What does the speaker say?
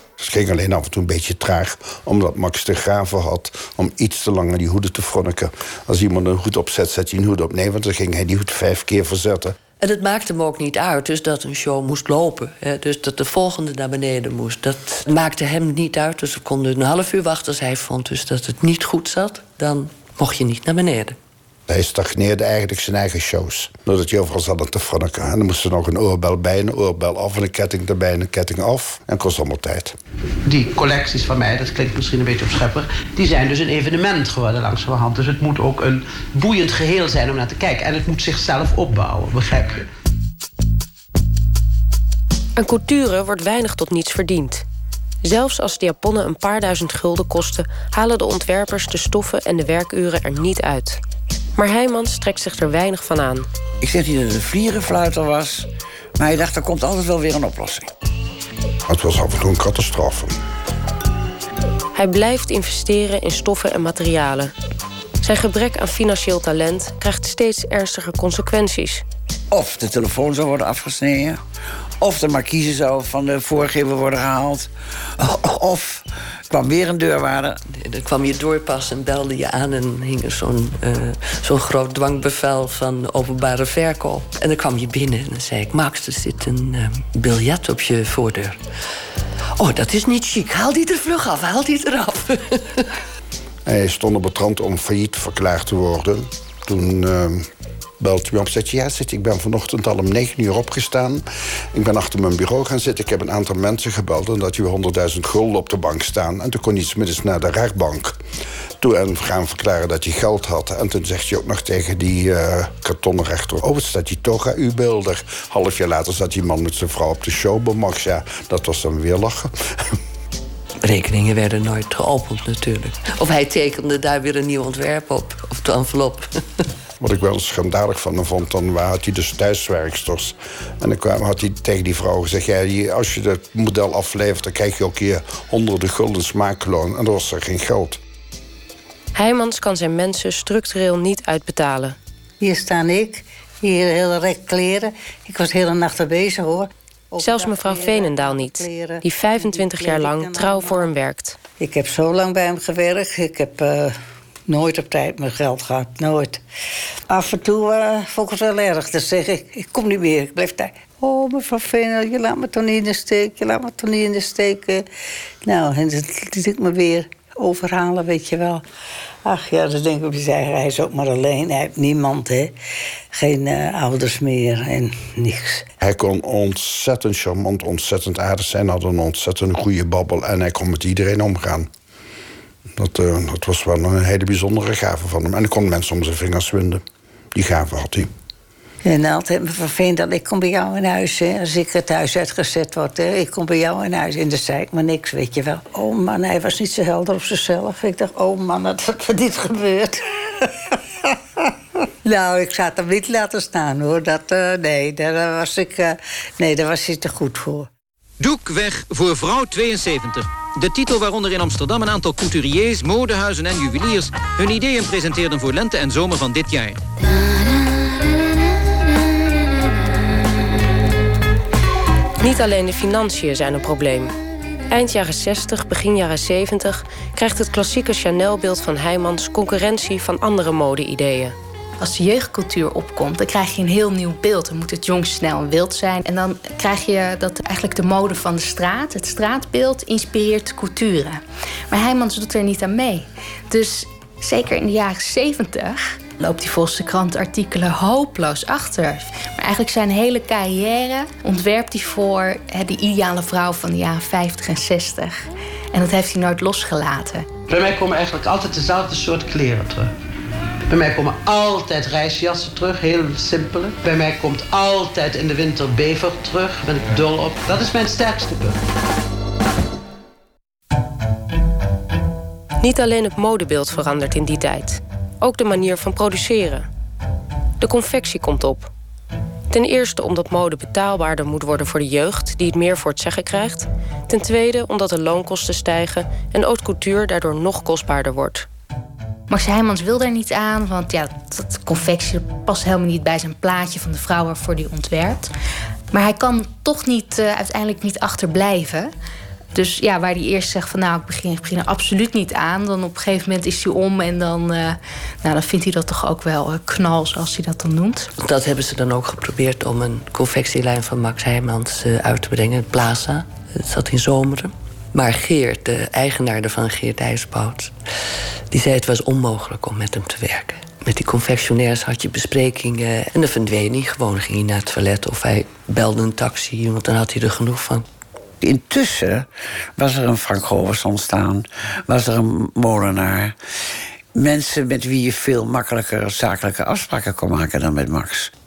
Het ging alleen af en toe een beetje traag, omdat Max de Graven had... om iets te langer die hoeden te fronniken. Als iemand een hoed opzet, zet hij een hoed op. Nee, want dan ging hij die hoed vijf keer verzetten. En het maakte hem ook niet uit, dus dat een show moest lopen. Hè, dus dat de volgende naar beneden moest. Dat maakte hem niet uit, dus we konden een half uur wachten. Als hij vond dus dat het niet goed zat, dan mocht je niet naar beneden. Hij stagneerde eigenlijk zijn eigen shows. Doordat je overal zat te fronniken. En dan moest er nog een oorbel bij, een oorbel af... en een ketting erbij en een ketting af. En kost allemaal tijd. Die collecties van mij, dat klinkt misschien een beetje opschepper... die zijn dus een evenement geworden langzamerhand. Dus het moet ook een boeiend geheel zijn om naar te kijken. En het moet zichzelf opbouwen, begrijp je? Aan couture wordt weinig tot niets verdiend. Zelfs als de japonnen een paar duizend gulden kosten... halen de ontwerpers de stoffen en de werkuren er niet uit. Maar Heijmans trekt zich er weinig van aan. Ik zeg niet dat het een vlierenfluiter was... maar hij dacht, er komt altijd wel weer een oplossing. Het was af en toe een catastrofe. Hij blijft investeren in stoffen en materialen. Zijn gebrek aan financieel talent krijgt steeds ernstiger consequenties. Of de telefoon zou worden afgesneden... of de markiezen zou van de voorgever worden gehaald... of kwam weer een deurwaarder. Dan kwam je doorpas en belde je aan en hing er zo'n uh, zo'n groot dwangbevel van openbare verkoop. En dan kwam je binnen en dan zei ik: Max, er zit een uh, biljet op je voordeur. Oh, dat is niet chic. Haal die er vlug af, haal die eraf. Hij stond op het rand om failliet verklaard te worden. Toen uh, belt hij me op en zegt... ja, zit, ik ben vanochtend al om negen uur opgestaan. Ik ben achter mijn bureau gaan zitten. Ik heb een aantal mensen gebeld... en dat je 100.000 gulden op de bank staan. En toen kon hij middags naar de rechtbank toe... en gaan verklaren dat hij geld had. En toen zegt hij ook nog tegen die uh, kartonnen rechter... oh, wat staat die toga, uw beelder. Half jaar later zat die man met zijn vrouw op de show bij Max. Ja, dat was dan weer lachen. Rekeningen werden nooit geopend natuurlijk. Of hij tekende daar weer een nieuw ontwerp op, op de envelop. Wat ik wel schandalig van hem vond, dan had hij dus thuiswerksters. En dan kwam, had hij tegen die vrouw gezegd... Ja, als je het model aflevert, dan krijg je ook hier honderden gulden smaakloon. En dan was er geen geld. Heijmans kan zijn mensen structureel niet uitbetalen. Hier sta ik, hier hele rek kleren. Ik was de hele nacht bezig, hoor. Zelfs mevrouw Veenendaal niet, die 25 jaar lang trouw voor hem werkt. Ik heb zo lang bij hem gewerkt. Ik heb uh, nooit op tijd mijn geld gehad, nooit. Af en toe uh, vond het wel erg. Dan zeg ik, ik kom niet meer, ik blijf daar. Oh, mevrouw Veenendaal, je laat me toch niet in de steek. Je laat me toch niet in de steek. Nou, en dan liet ik me weer overhalen, weet je wel. Ach ja, dan denk ik op zijn hij is ook maar alleen. Hij heeft niemand, hè. Geen uh, ouders meer en niks. Hij kon ontzettend charmant, ontzettend aardig zijn. Had een ontzettend goede babbel. En hij kon met iedereen omgaan. Dat, uh, dat was wel een hele bijzondere gave van hem. En hij kon mensen om zijn vingers winden. Die gave had hij. En altijd me vervelend dat ik kom bij jou in huis. Hè. Als ik het huis uitgezet word, hè. ik kom bij jou in huis. En dan zei ik maar niks, weet je wel. Oh man, hij was niet zo helder op zichzelf. Ik dacht, oh man, dat er dit gebeurt. nou, ik zou het hem niet laten staan hoor. Dat, uh, nee, daar was ik, uh, nee, daar was hij te goed voor. Doek weg voor vrouw 72. De titel waaronder in Amsterdam een aantal couturiers, modehuizen en juweliers... hun ideeën presenteerden voor lente en zomer van dit jaar. Niet alleen de financiën zijn een probleem. Eind jaren 60, begin jaren 70 krijgt het klassieke Chanel-beeld van Heijmans concurrentie van andere mode-ideeën. Als de jeugdcultuur opkomt, dan krijg je een heel nieuw beeld. Dan moet het jong, snel en wild zijn. En dan krijg je dat eigenlijk de mode van de straat, het straatbeeld, inspireert couture. Maar Heijmans doet er niet aan mee. Dus zeker in de jaren 70 loopt die volgens krant artikelen hopeloos achter. Maar eigenlijk zijn hele carrière ontwerpt hij voor de ideale vrouw van de jaren 50 en 60. En dat heeft hij nooit losgelaten. Bij mij komen eigenlijk altijd dezelfde soort kleren terug. Bij mij komen altijd reisjassen terug, heel simpele. Bij mij komt altijd in de winter bever terug, daar ben ik dol op. Dat is mijn sterkste punt. Niet alleen het modebeeld verandert in die tijd, ook de manier van produceren. De confectie komt op. Ten eerste omdat mode betaalbaarder moet worden voor de jeugd, die het meer voor het zeggen krijgt. Ten tweede omdat de loonkosten stijgen en haute couture daardoor nog kostbaarder wordt. Max Heijmans wil daar niet aan, want ja, dat confectie past helemaal niet bij zijn plaatje van de vrouw waarvoor hij ontwerpt. Maar hij kan toch niet, uh, uiteindelijk niet achterblijven. Dus ja, waar hij eerst zegt van nou, ik begin, ik begin er absoluut niet aan. Dan op een gegeven moment is hij om en dan, uh, nou, dan vindt hij dat toch ook wel uh, knal, zoals hij dat dan noemt. Dat hebben ze dan ook geprobeerd om een confectielijn van Max Heijmans uit te brengen, Plaza. Het zat in Zomeren. Maar Geert, de eigenaar van Geert IJsbout, die zei het was onmogelijk om met hem te werken. Met die confectionairs had je besprekingen en dan verdween hij gewoon. ging hij naar het toilet of hij belde een taxi, want dan had hij er genoeg van. Intussen was er een Frank Govers ontstaan, was er een molenaar. Mensen met wie je veel makkelijker zakelijke afspraken kon maken dan met Max.